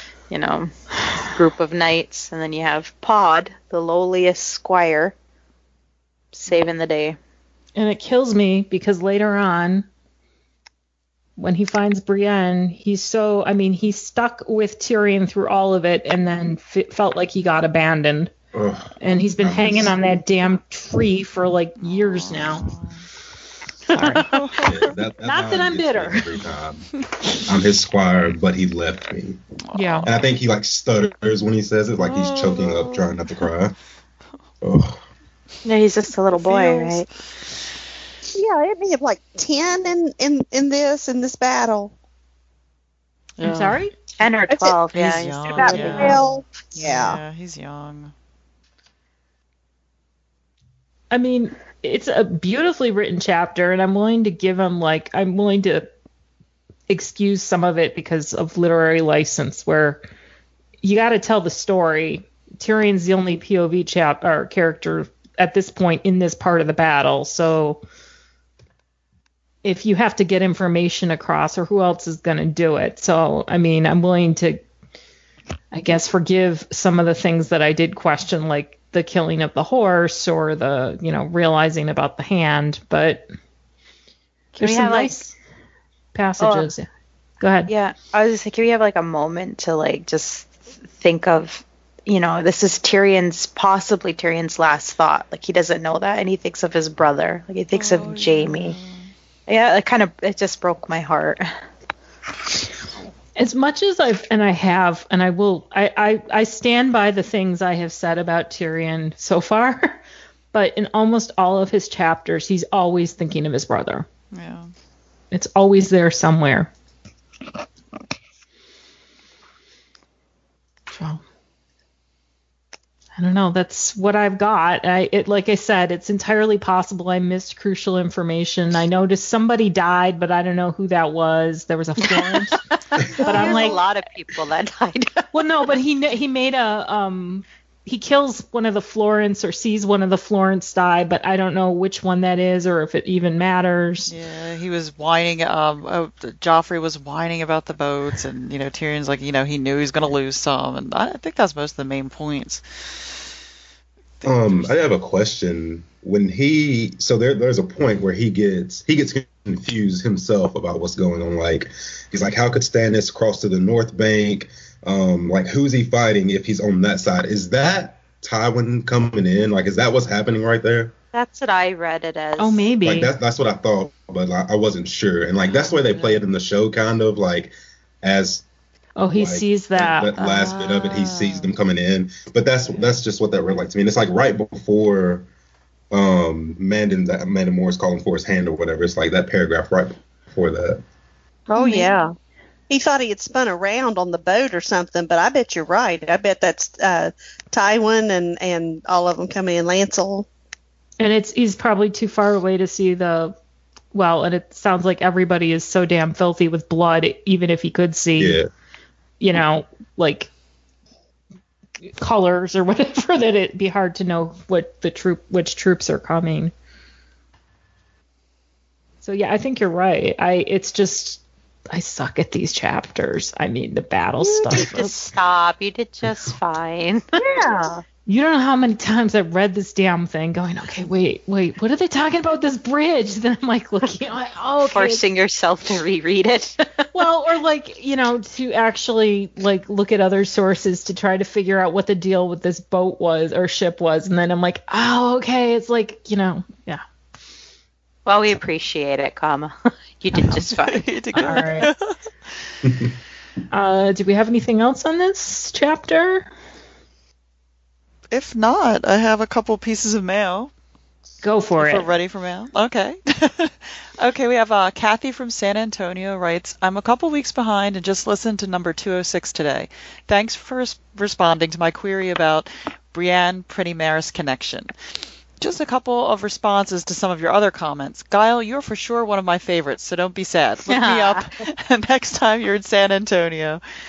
you know, group of knights, and then you have Pod, the lowliest squire, saving the day. And it kills me because later on, when he finds Brienne, he's so, I mean, he's stuck with Tyrion through all of it and then f- felt like he got abandoned. Ugh. And he's been hanging on that damn tree for like years now. Sorry. Yeah, that, that Not that I'm bitter. I'm his squire, but he left me. Yeah. And I think he like stutters when he says it, like he's oh. choking up, trying not to cry. Ugh. No, he's just a little boy, Feels- right? Yeah, isn't he have like ten in, in in this in this battle? I'm sorry? Ten or That's it. twelve, yeah. He's he's young, About yeah. twelve. Yeah. Yeah, he's young. I mean, it's a beautifully written chapter, and I'm willing to give him like I'm willing to excuse some of it because of literary license, where you got to tell the story. Tyrion's the only POV chap or character at this point in this part of the battle, so if you have to get information across, or who else is going to do it? So, I mean, I'm willing to, I guess, forgive some of the things that I did question, like the killing of the horse or the, you know, realizing about the hand. But there's we some have, like- nice passages. Oh. Go ahead. Yeah, I was just like, can we have like a moment to like just think of, you know, this is Tyrion's possibly Tyrion's last thought. Like he doesn't know that, and he thinks of his brother. Like he thinks Oh, of Jaime. Yeah, it kind of it just broke my heart. as much as I've and I have and I will I, I I stand by the things I have said about Tyrion so far, but in almost all of his chapters he's always thinking of his brother. Yeah. It's always there somewhere. So I don't know. That's what I've got. I it like I said, it's entirely possible I missed crucial information. I noticed somebody died, but I don't know who that was. There was a Florence. but I'm like- a lot of people that died. well, no, but he he made a um he kills one of the Florents or sees one of the Florents die, but I don't know which one that is or if it even matters. Yeah, he was whining. Um, oh, Joffrey was whining about the boats, and you know Tyrion's like, you know, he knew he was going to lose some, and I think that's most of the main points. Um, I have a question. When he so there there's a point where he gets he gets confused himself about what's going on. Like he's like, how could Stannis cross to the North Bank? Um, like who's he fighting if he's on that side? Is that Tywin coming in? Like is that what's happening right there? That's what I read it as. Oh, maybe. Like that's that's what I thought, but I, I wasn't sure. And like that's the way they play it in the show, kind of like as oh, he like, sees that. that last bit of it, he sees them coming in. But that's that's just what that read like to me. And it's like right before um Mandon that Mandon Moore's calling for his hand or whatever. It's like that paragraph right before that. Oh yeah. He thought he had spun around on the boat or something, but I bet you're right. I bet that's uh, Tywin and, and all of them coming in. Lancel. and it's he's probably too far away to see the well, and it sounds like everybody is so damn filthy with blood, even if he could see, Yeah. you know, like colors or whatever, that it'd be hard to know what the troop, which troops are coming. So yeah, I think you're right. I it's just I suck at these chapters. I mean, the battle You stuff. did just stop. You did just fine. Yeah. you don't know how many times I've read this damn thing, going, okay, wait, wait, what are they talking about this bridge? Then I'm like looking, I'm like, oh, okay. Forcing yourself to reread it. well, or like you know, to actually like look at other sources to try to figure out what the deal with this boat was or ship was, and then I'm like, oh, okay, it's like you know, yeah. Well, we appreciate it, comma. you did just fine. You did good. All right. Uh, do we have anything else on this chapter? If not, I have a couple pieces of mail. Go for If it. we're ready for mail. Okay. okay, we have uh, Kathy from San Antonio writes, I'm a couple weeks behind and just listened to number 206 today. Thanks for res- responding to my query about Brienne Pretty Meris connection. Just a couple of responses to some of your other comments. Guile, you're for sure one of my favorites, so don't be sad. Look me up next time you're in San Antonio.